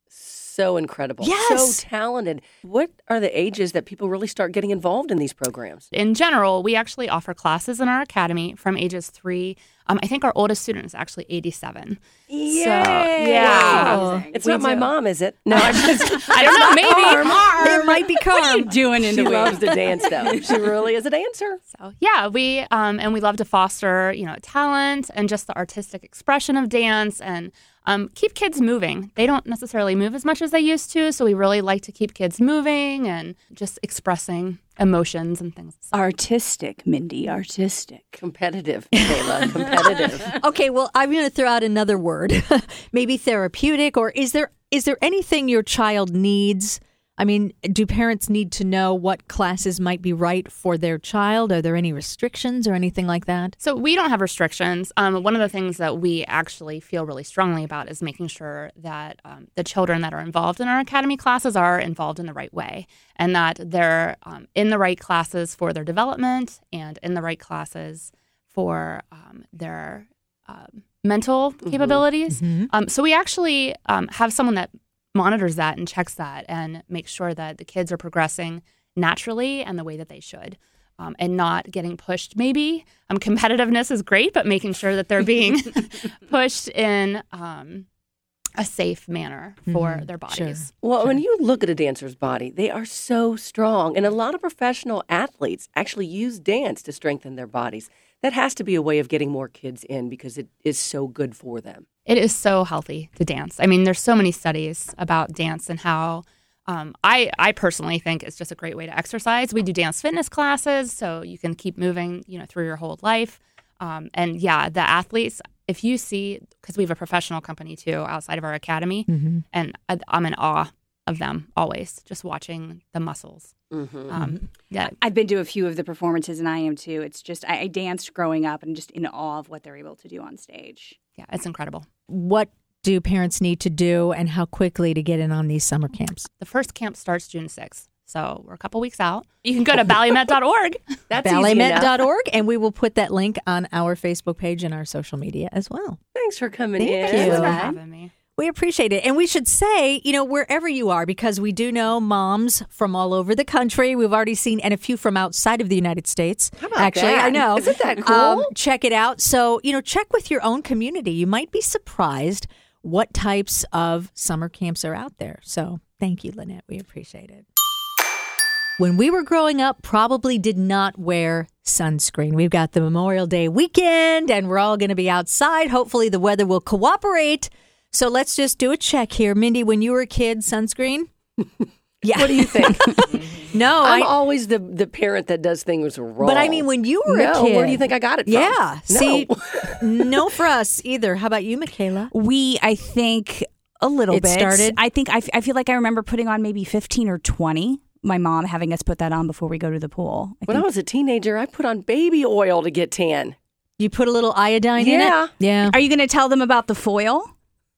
So incredible. Yes. So talented. What are the ages that people really start getting involved in these programs? In general, we actually offer classes in our academy from ages three. Um, I think our oldest student is actually 87. Yay. yeah. It's not my mom, is it? No, I just I don't know, maybe. It might be Carm. doing in she the loves to dance though. She really is a dancer. So yeah, we um, and we love to foster you know talent and just the artistic expression of dance and um, keep kids moving. They don't necessarily move as much as they used to, so we really like to keep kids moving and just expressing emotions and things. Artistic, Mindy. Artistic. Competitive, Kayla. Competitive. okay, well, I'm going to throw out another word, maybe therapeutic, or is there is there anything your child needs? I mean, do parents need to know what classes might be right for their child? Are there any restrictions or anything like that? So we don't have restrictions. Um, one of the things that we actually feel really strongly about is making sure that um, the children that are involved in our academy classes are involved in the right way, and that they're um, in the right classes for their development and in the right classes for um, their um mental capabilities. Um, so we actually um, have someone that monitors that and checks that and makes sure that the kids are progressing naturally and the way that they should. Um, and not getting pushed, maybe. Um, competitiveness is great, but making sure that they're being pushed in um, a safe manner for their bodies. Well, when you look at a dancer's body, they are so strong. And a lot of professional athletes actually use dance to strengthen their bodies. That has to be a way of getting more kids in because it is so good for them. It is so healthy to dance. I mean, there's so many studies about dance and how um, I I personally think it's just a great way to exercise. We do dance fitness classes, so you can keep moving, you know, through your whole life. Um, and yeah, the athletes. If you see, because we have a professional company too outside of our academy, and I, I'm in awe of them always, just watching the muscles. Um, yeah, I've been to a few of the performances, and I am too. It's just I, I danced growing up, and just in awe of what they're able to do on stage. yeah, it's incredible. What do parents need to do, and how quickly to get in on these summer camps? The first camp starts June 6th. So we're a couple weeks out. You can go to ballymet.org. That's easy enough. ballymet.org, and we will put that link on our Facebook page and our social media as well. Thanks for coming Thank in. you. Thanks for Yeah. having me. We appreciate it. And we should say, you know, wherever you are, because we do know moms from all over the country. We've already seen, and a few from outside of the United States. How about Actually, that? I know. Um, Isn't that cool? check it out. So, you know, check with your own community. You might be surprised what types of summer camps are out there. So, thank you, Lynette. We appreciate it. When we were growing up, probably did not wear sunscreen. We've got the Memorial Day weekend and we're all going to be outside. Hopefully, the weather will cooperate. So let's just do a check here. Mindy, when you were a kid, sunscreen? Yeah. What do you think? No, I'm I, always the, the parent that does things wrong. but I mean, when you were a No, kid. where do you think I got it from? Yeah. No. See, no for us either. How about you, Michaela? We, I think, a little It bit. started? I think I, f- I feel like I remember putting on maybe fifteen or twenty. My mom having us put that on before we go to the pool. I When I think- was a teenager, I put on baby oil to get tan. You put a little iodine Yeah. in it? Yeah. Are you going to tell them about the Oh, foil?